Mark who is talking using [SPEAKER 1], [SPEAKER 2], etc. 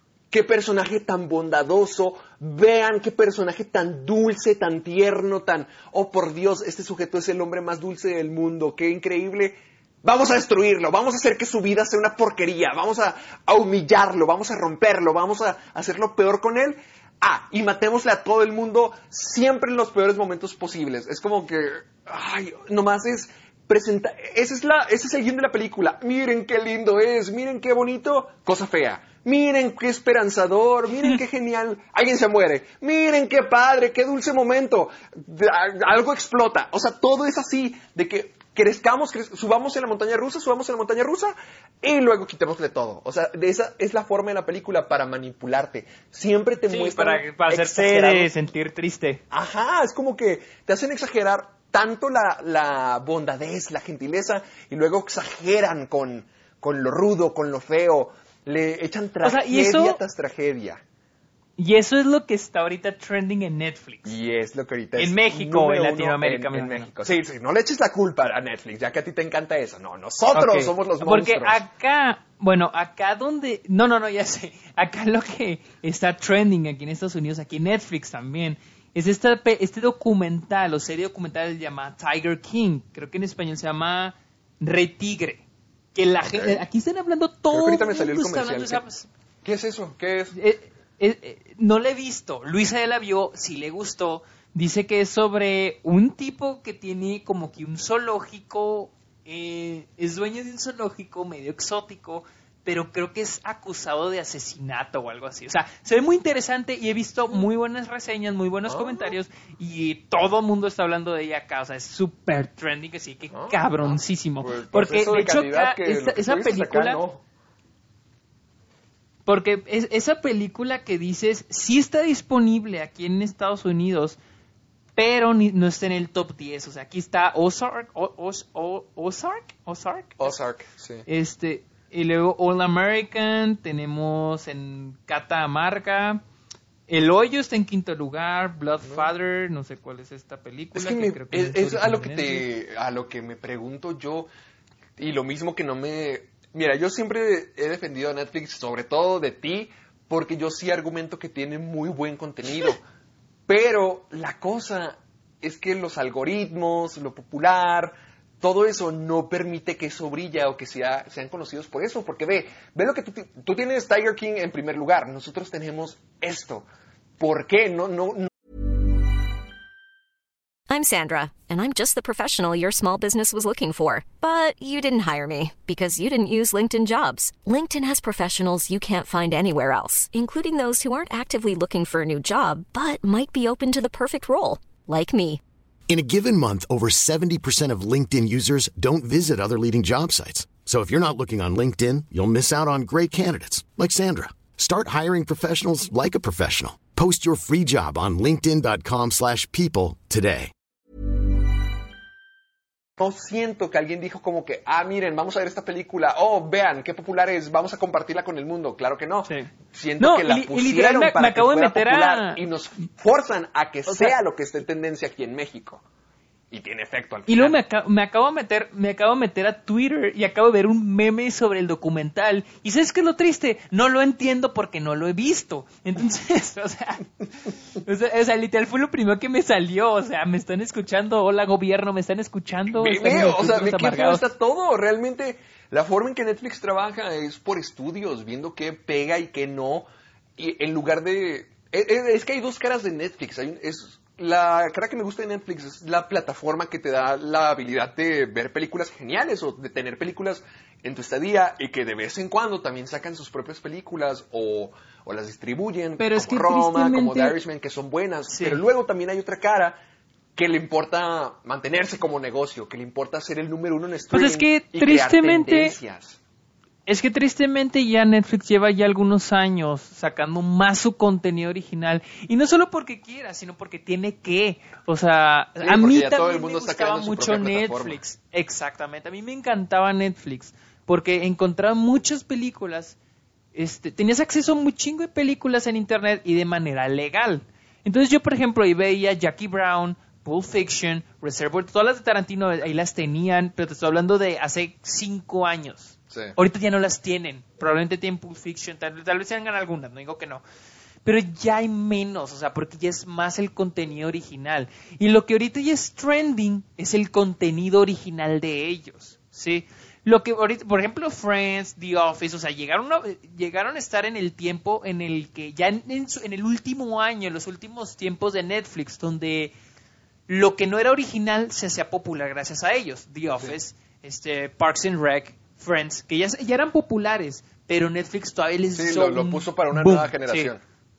[SPEAKER 1] qué personaje tan bondadoso, vean qué personaje tan dulce, tan tierno, tan, oh por Dios, este sujeto es el hombre más dulce del mundo, qué increíble. Vamos a destruirlo, vamos a hacer que su vida sea una porquería, vamos a, a humillarlo, vamos a romperlo, vamos a hacerlo peor con él. Ah, y matémosle a todo el mundo siempre en los peores momentos posibles. Es como que, ay, nomás es presentar, ese es la, ese es el guion de la película. Miren qué lindo es, miren qué bonito, cosa fea. Miren qué esperanzador, miren qué genial. Alguien se muere. Miren qué padre, qué dulce momento. Algo explota. O sea, todo es así, de que crezcamos, crez- subamos en la montaña rusa, subamos en la montaña rusa y luego quitémosle todo. O sea, de esa es la forma de la película para manipularte. Siempre te
[SPEAKER 2] Sí,
[SPEAKER 1] muestran
[SPEAKER 2] para, para hacerte de sentir triste.
[SPEAKER 1] Ajá, es como que te hacen exagerar tanto la, la bondadez, la gentileza, y luego exageran con, con lo rudo, con lo feo. Le echan
[SPEAKER 2] sea,
[SPEAKER 1] tragedia
[SPEAKER 2] y eso-
[SPEAKER 1] tras tragedia.
[SPEAKER 2] Y eso es lo que está ahorita trending en Netflix.
[SPEAKER 1] Y es lo que ahorita
[SPEAKER 2] En
[SPEAKER 1] es
[SPEAKER 2] México, en Latinoamérica,
[SPEAKER 1] En, en. México. Sí, sí, no le eches la culpa a Netflix, ya que a ti te encanta eso. No, nosotros somos los
[SPEAKER 2] Porque
[SPEAKER 1] monstruos.
[SPEAKER 2] acá, bueno, acá donde... No, no, no, ya sé. Acá lo que está trending aquí en Estados Unidos, aquí en Netflix también, es esta, este documental o serie documental se llama Tiger King. Creo que en español se llama Rey Tigre. Que la gente... Aquí están hablando todo...
[SPEAKER 1] ahorita me salió el comercial,
[SPEAKER 2] esa-
[SPEAKER 1] ¿Qué es eso? ¿Qué es?
[SPEAKER 2] eh, eh, no la he visto. Luisa ya la vio, si le gustó. Dice que es sobre un tipo que tiene como que un zoológico, eh, es dueño de un zoológico medio exótico, pero creo que es acusado de asesinato o algo así. O sea, se ve muy interesante y he visto muy buenas reseñas, muy buenos
[SPEAKER 1] Ah.
[SPEAKER 2] comentarios y todo el mundo está hablando de ella acá. O sea, es súper trending, así que
[SPEAKER 1] Ah,
[SPEAKER 2] cabroncísimo.
[SPEAKER 1] Pues, pues
[SPEAKER 2] Porque de hecho
[SPEAKER 1] calidad
[SPEAKER 2] acá,
[SPEAKER 1] que
[SPEAKER 2] esa,
[SPEAKER 1] acá,
[SPEAKER 2] película...
[SPEAKER 1] no.
[SPEAKER 2] Porque es- esa película que dices sí está disponible aquí en Estados Unidos, pero ni- no está en el top 10. O sea, aquí está Ozark, o- Oz- o- Ozark, Ozark,
[SPEAKER 1] Ozark, sí.
[SPEAKER 2] este, y luego All American, tenemos en Catamarca, El Hoyo está en quinto lugar, Bloodfather, no sé cuál es esta película.
[SPEAKER 1] Es que
[SPEAKER 2] que
[SPEAKER 1] me-
[SPEAKER 2] creo que
[SPEAKER 1] es,
[SPEAKER 2] es
[SPEAKER 1] a lo que te a lo que me pregunto yo y lo mismo que no me mira yo siempre he defendido a Netflix sobre todo de ti porque yo sí argumento que tiene muy buen contenido. Pero la cosa es que los algoritmos lo popular todo eso no permite que eso brilla o que sea, sean conocidos por eso. Porque ve ve lo que tú, tú tienes Tiger King en primer lugar. Nosotros tenemos esto. ¿por qué no no
[SPEAKER 3] I'm Sandra, and I'm just the professional your small business was looking for. But you didn't hire me because you didn't use LinkedIn jobs. LinkedIn has professionals you can't find anywhere else, including those who aren't actively looking for a new job but might be open to the perfect role, like me.
[SPEAKER 4] In a given month, over 70% of LinkedIn users don't visit other leading job sites. So if you're not looking on LinkedIn, you'll miss out on great candidates like Sandra. Start hiring professionals like a professional. Post your free job on linkedin.com/people today.
[SPEAKER 1] No siento que alguien dijo como que, ah, miren, vamos a ver esta película, oh, vean, qué popular es, vamos a compartirla con el mundo. Claro que no.
[SPEAKER 2] Sí.
[SPEAKER 1] Siento
[SPEAKER 2] No,
[SPEAKER 1] que la
[SPEAKER 2] y li- y
[SPEAKER 1] pusieron
[SPEAKER 2] me-
[SPEAKER 1] para
[SPEAKER 2] me
[SPEAKER 1] que
[SPEAKER 2] de
[SPEAKER 1] fuera
[SPEAKER 2] meter
[SPEAKER 1] popular
[SPEAKER 2] a-
[SPEAKER 1] y nos forzan a que
[SPEAKER 2] O
[SPEAKER 1] sea,
[SPEAKER 2] sea-
[SPEAKER 1] lo que esté en tendencia aquí en México. Y tiene efecto al
[SPEAKER 2] Y
[SPEAKER 1] final.
[SPEAKER 2] luego me, aca- me acabo de meter, me acabo de meter a Twitter y acabo de ver un meme sobre el documental. ¿Y sabes qué es lo triste? No lo entiendo porque no lo he visto. Entonces, o sea, o sea, o sea, literal fue lo primero que me salió. O sea, me están escuchando, hola gobierno, me están escuchando. Están los
[SPEAKER 1] o sea, ve qué está todo. Realmente, la forma en que Netflix trabaja es por estudios, viendo qué pega y qué no. Y en lugar de. Es, es- es que hay dos caras de Netflix. Hay es, la cara que me gusta de Netflix es la plataforma que te da la habilidad de ver películas geniales o de tener películas en tu estadía y que de vez en cuando también sacan sus propias películas o, o las distribuyen
[SPEAKER 2] Pero es
[SPEAKER 1] como
[SPEAKER 2] que
[SPEAKER 1] Roma, como The Irishman, que son buenas.
[SPEAKER 2] Sí.
[SPEAKER 1] Pero luego también hay otra cara que le importa mantenerse como negocio, que le importa ser el número uno en streaming
[SPEAKER 2] Pues es que
[SPEAKER 1] y crear
[SPEAKER 2] tristemente-
[SPEAKER 1] tendencias.
[SPEAKER 2] Es que tristemente ya Netflix lleva ya algunos años sacando más su contenido original. Y no solo porque quiera, sino porque tiene que. O sea,
[SPEAKER 1] Sí,
[SPEAKER 2] a mí
[SPEAKER 1] ya todo el
[SPEAKER 2] también me gustaba mucho
[SPEAKER 1] plataforma.
[SPEAKER 2] Netflix. Exactamente. A mí me encantaba Netflix. Porque encontraba muchas películas. Este, tenías acceso a un chingo de películas en internet y de manera legal. Entonces yo, por ejemplo, ahí veía Jackie Brown, Pulp Fiction, Reservoir, todas las de Tarantino ahí las tenían, pero te estoy hablando de hace cinco años.
[SPEAKER 1] Sí.
[SPEAKER 2] Ahorita ya no las tienen. Probablemente tienen Pulp Fiction, tal, tal vez tengan algunas, no digo que no. Pero ya hay menos, o sea, porque ya es más el contenido original. Y lo que ahorita ya es trending es el contenido original de ellos, ¿sí? Lo que ahorita, por ejemplo, Friends, The Office, o sea, llegaron a, llegaron a estar en el tiempo en el que, ya en, en su- en el último año, en los últimos tiempos de Netflix, donde lo que no era original se hacía popular gracias a ellos. The Office, este, Parks and Rec, Friends, que ya, ya eran populares, pero Netflix todavía les
[SPEAKER 1] Sí,
[SPEAKER 2] hizo
[SPEAKER 1] lo, puso para una
[SPEAKER 2] boom,
[SPEAKER 1] nueva
[SPEAKER 2] sí.
[SPEAKER 1] generación.